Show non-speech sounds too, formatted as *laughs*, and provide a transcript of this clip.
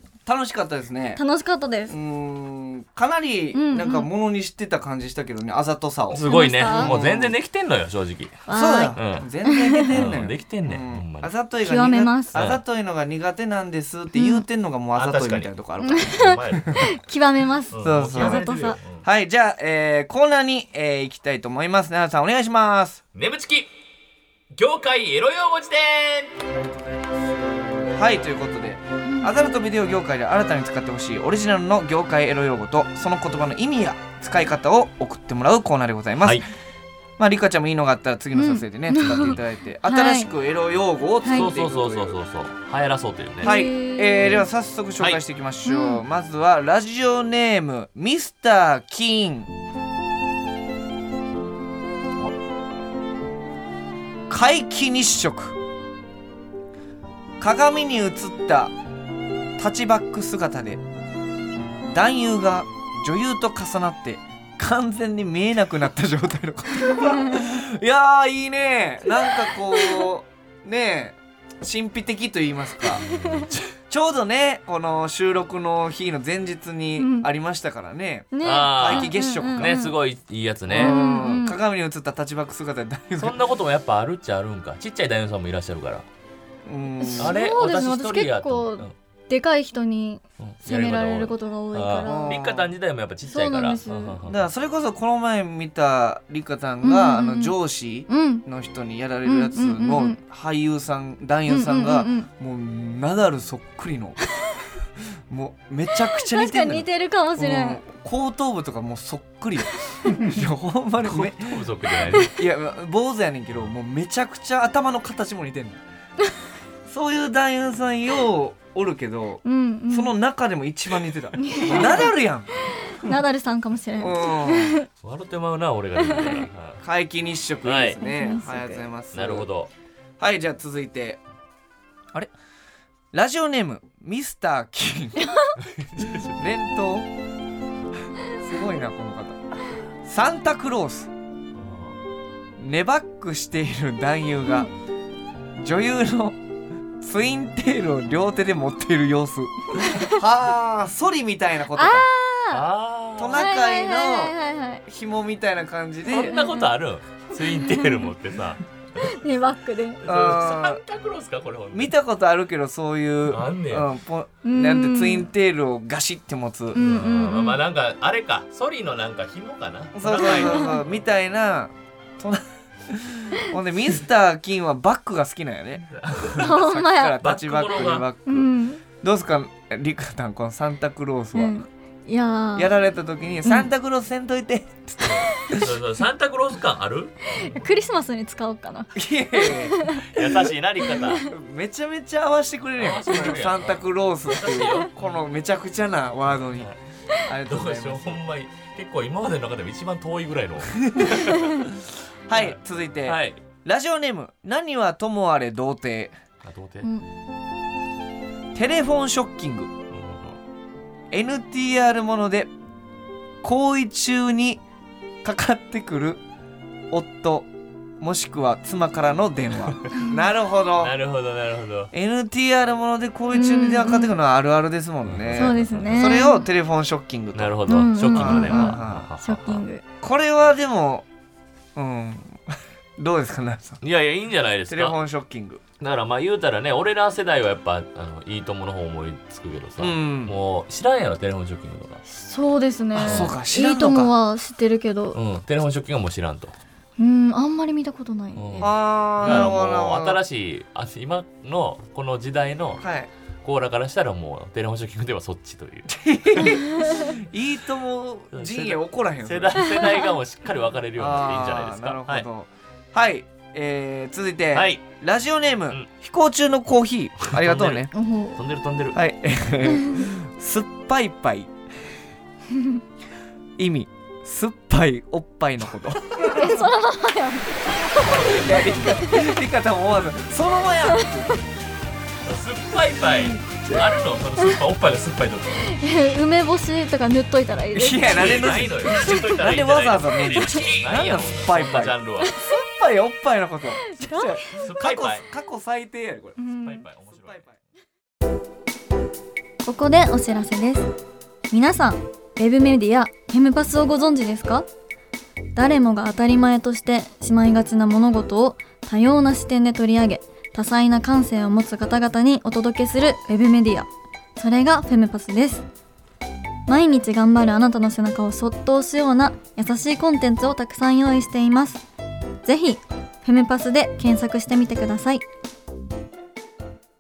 楽しかったですね。楽しかったでうすーん、かなり、んうんなんか、ものにしてた感じしたけどね、あざとさを。そすごいね楽しかったもう全然できてんのよ正 *laughs* 直うだはよい。うん全然できてんうねんできてんねんほんまにあざといが極め苦ま手すあざといのが苦手なんですって言うてんのがもうあざといみたいなとこあるから。お前極めますうんそうそうもやめてるよあざとうんはい、じゃあ、えー、コーナーに、えー、行きたいと思います。奈々さん、お願いします。眠ちき業界エロ用語辞典はい、ということで、アダルトビデオ業界で新たに使ってほしいオリジナルの業界エロ用語と、その言葉の意味や使い方を送ってもらうコーナーでございます。はいまあ、リカちゃんもいいのがあったら次の撮影でね、使っていただいて、はい新しくエロ用語を作そっうていそうくそうそというそうう。そう流行らそうというねはい、へえーー、では早速紹介していきましょう、はまずはラジオネームミスター・キーン皆既日食鏡に映ったタッチバック姿で男優が女優と重なって完全に見えなくなった状態のこといやーいいねなんかこうねえ神秘的と言いますかちょうどねこの収録の日の前日にありましたからね、ねあー皆既月食かねすごいいいやつうねんうんうん鏡に映ったタッチバック姿で男優そがんなこともやっぱあるっちゃあるんかちっちゃい男優さんもいらっしゃるからうんあれそうです私一ね人やと私結構でかい人にうん責められることとが多いかあ立花自体もやっぱちっちゃいからそううんうなんんうだんからそれこそこの前見たりかたんうんが、うんうんあの上司らうんの人にやられるやつうんうんうのん俳優さん男優さんがううううんもうナダルそっくりの *laughs* もうめちゃくちゃ似確てかるに似てるかもしれない後頭部とかもうそっくりよ *laughs* いやほんまにめ不足じゃないですいや坊主やねんけどもうめちゃくちゃ頭の形も似てんの *laughs* そういう男優さんようおるけどうんうんその中でも一番似てたナダルやん *laughs* ナダルさんかもしれないうん笑ってまうな俺が出てたらはい皆既日食いいですね、はいありがとうございますなるほどはいじゃあ続いてあれラジオネームミスター・ *laughs* キン連投すごいなこの方サンタクロースネバックしている男優が女優のツインテールを両手で持っている様 *laughs* 子はあソリみたいなことかあトあナカイのはいはいはいはいはい紐みたいな感じでそんなことあるツインテール持ってさねバックでサンタクロースかこれほんと見たことあるけどそういうあんねやうん、ポうんなんてツインテールをガシって持つ、うんううんうんんまあなんかあれかソリのなんか紐かなそうそうトナカイそうそうみたいな *laughs* となほんでミスター・キンはバックが好きなんやねほんさまっやきから立ちバックにバックバック、うんどうすかリカタンこのサンタクロースうは、んいやーやられた時に「サンタクロースせんといて」 *laughs* そうそうサンタクロース感あるクリスマスに使おうかないやいやいや優しいなり方めちゃめちゃ合わせてくれるやん合わせてくれるやんサンタクロースっていうこのめちゃくちゃなワードにはいありがとうどうごでざいしょうまほすんまに結構今までの中でも一番遠いぐらいのはい続いて、はいラジオネーム「何はともあれ童貞あどうてうんテレフォンショッキング」NTR もので行為中にかかってくる夫もしくは妻からの電話なるほどなるほどなるほど NTR もので行為中に電話かかってくるのはあるあるですもんね、そうですねそれをテレフォンショッキングなるとほどうんうんショッキングの電うんうん話ショッキングこれはでもうんどうですか奈良さんいやいやいいんじゃないですテレフォかンショッキングだからまあ言うたらね俺ら世代はやっぱあのいいともの方思いつくけどさうんもう知らんやろテレフォンショッキングとかそうですねあそうか知らいんいのとかもは知ってるけどうんテレフォンショッキングはもう知らんとうんあんまり見たことないうんですあだかあならるもほどなるほうど新しいあ今のこの時代のはいコーラからしたらもうテレフォンショッキングではそっちと *laughs* いういいとも陣営怒らへん世代世代がもうしっかり分かれるようになっていいんじゃないですあーかなるほどはい、えー続いて、はいラジオネーム、ん飛行中のコーヒ *laughs* ーありがとうねおほ飛んでる飛んでるはい酸っぱい *laughs* パイ意味酸っぱいおっぱいのことえ *laughs* そのままやんいやりかりかたも思わずそのままやん酸っぱいパイあるのその酸っぱいおっぱいが酸っぱいとか *laughs* 梅干しとか塗っといたらいいですいやなんでないのよ知っといたならいんいじでゃなわいざわざねなんやなんなもんん酸っぱいパイそんなジャンルは酸おっぱいおっぱいのことっぱ過い去パイ過去最低やでこれう酸っぱいんパイ面白いここでお知らせです皆さんウェブメディアフェムパスをご存知ですか誰もが当たり前としてしまいがちな物事を多様な視点で取り上げ多彩な感性を持つ方々にお届けするウェブメディアそれがフェムパスです毎日頑張るあなたの背中をそっと押すような優しいコンテンツをたくさん用意していますぜひフェムパスで検索してみてください